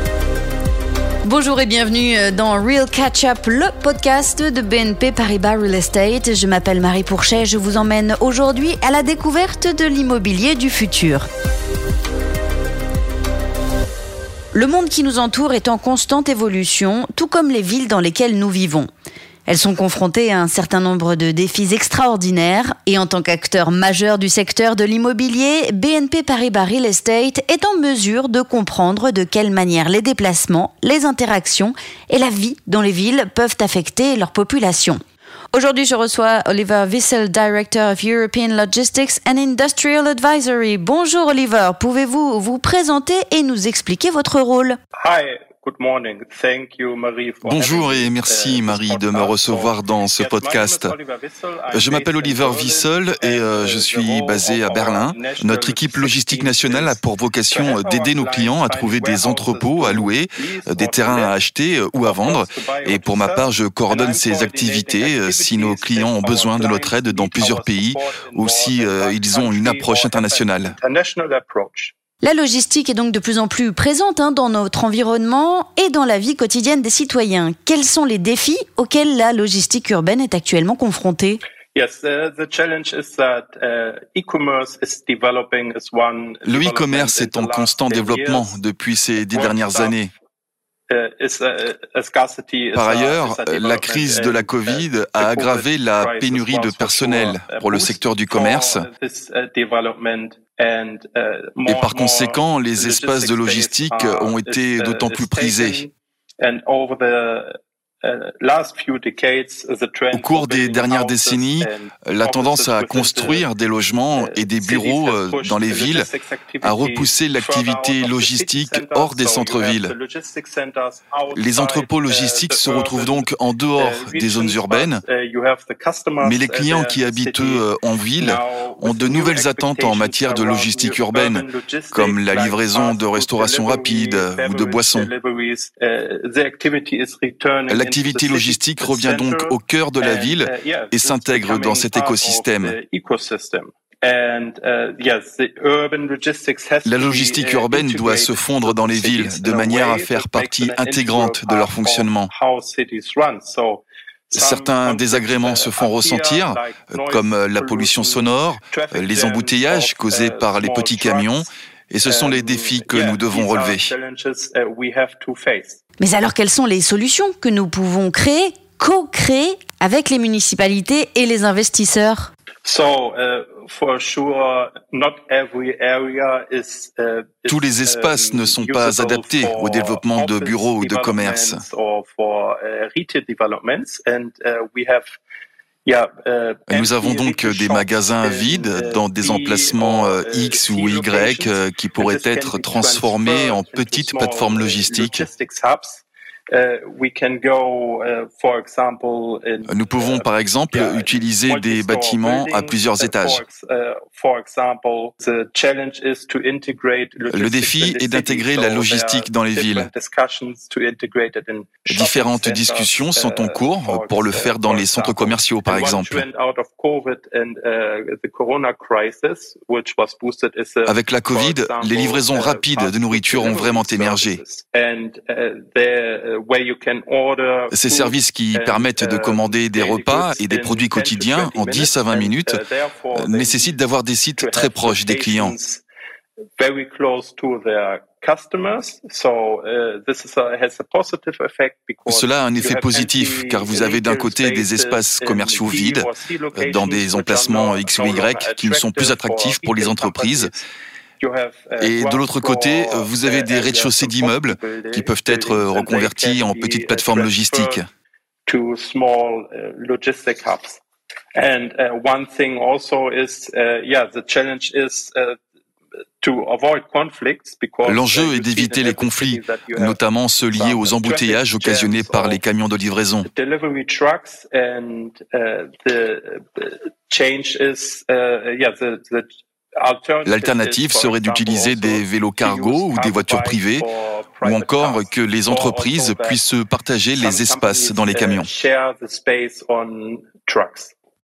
Bonjour et bienvenue dans Real Catch Up, le podcast de BNP Paribas Real Estate. Je m'appelle Marie Pourchet, je vous emmène aujourd'hui à la découverte de l'immobilier du futur. Le monde qui nous entoure est en constante évolution, tout comme les villes dans lesquelles nous vivons. Elles sont confrontées à un certain nombre de défis extraordinaires et en tant qu'acteur majeur du secteur de l'immobilier, BNP Paribas Real Estate est en mesure de comprendre de quelle manière les déplacements, les interactions et la vie dans les villes peuvent affecter leur population. Aujourd'hui, je reçois Oliver Wissel, Director of European Logistics and Industrial Advisory. Bonjour Oliver, pouvez-vous vous présenter et nous expliquer votre rôle? Good morning. Thank you, Marie, for Bonjour et me, merci uh, Marie de me recevoir dans ce podcast. Je m'appelle Oliver Wissel et euh, and, je uh, suis basé à Berlin. Notre équipe logistique nationale a pour vocation euh, d'aider nos clients à trouver des entrepôts à louer, euh, des terrains à acheter ou à vendre. Et pour ma part, je coordonne ces activités si nos clients ont besoin de notre aide dans plusieurs pays ou si ils ont une approche internationale. La logistique est donc de plus en plus présente hein, dans notre environnement et dans la vie quotidienne des citoyens. Quels sont les défis auxquels la logistique urbaine est actuellement confrontée? Uh, uh, Le e-commerce est en constant 10 développement depuis ces dix dernières années. Uh, Par ailleurs, la crise de la Covid a aggravé la pénurie de personnel pour le secteur du commerce. Uh, uh, Et par conséquent, les espaces de logistique are- ont été uh, d'autant plus prisés. Uh, trend Au cours des dernières décennies, and La tendance à construire des logements uh, et des bureaux euh, dans les villes a repoussé l'activité logistique hors des centres-villes. Les entrepôts uh, logistiques se retrouvent donc en dehors uh, des zones urbaines, mais les clients qui habitent eux euh, en ville ont de nouvelles attentes en matière de logistique urbaine, comme la livraison de restauration rapide euh, ou de boissons. L'activité logistique revient donc au cœur de la ville uh, et s'intègre dans cet écosystème. uh, La logistique uh, urbaine doit se fondre dans les villes de manière à faire partie intégrante de leur fonctionnement. Certains désagréments se font ressentir, euh, comme euh, la pollution sonore, euh, les embouteillages causés par les petits camions, et ce sont les défis que nous devons relever. Mais alors quelles sont les solutions que nous pouvons créer, co-créer avec les municipalités et les investisseurs? So, uh, for sure, not every area is, uh, Tous les espaces um, ne sont pas adaptés au développement de bureaux ou de commerces. Developments Or for uh, retail developments, and uh, we have, yeah, uh, Nous avons donc retail des magasins in, vides uh, dans des emplacements euh, uh, X ou Y euh, qui pourraient être transformés en petites plateformes uh, logistiques. Uh, uh, Nous pouvons uh, par exemple utiliser des bâtiments à plusieurs uh, étages. For, ex- uh, for example, the challenge is to integrate Le défi est d'intégrer la logistique dans les villes. Différentes discussions sont en uh, cours pour le faire dans les centres commerciaux par exemple. uh, uh, Avec la Covid, les livraisons uh, rapides de nourriture ont vraiment émergé. uh, uh, Ces services qui permettent de commander des repas et des produits 10 to quotidiens 20 en 10 à 20 minutes, uh, nécessitent d'avoir des sites très proches des clients. locations Very close to their customers, so uh, this is a, has a positive effect because Cela a un effet positif car vous avez d'un côté des spaces espaces commerciaux vides euh, dans des emplacements X ou Y qui ne sont plus attractifs pour les entreprises. uh, Et de l'autre côté, floor, vous avez uh, des rez-de-chaussée d'immeubles qui peuvent être they reconvertis en petites uh, plateformes logistiques. To small uh, logistic hubs. And uh, one thing also is, uh, yeah, the challenge is uh, to avoid conflicts because uh, L'enjeu est d'éviter les conflits, notamment ceux liés aux embouteillages occasionnés par les camions de livraison. uh, uh, L'alternative serait d'utiliser des vélos cargo ou des voitures privées ou encore que les entreprises puissent partager les espaces dans les uh, camions.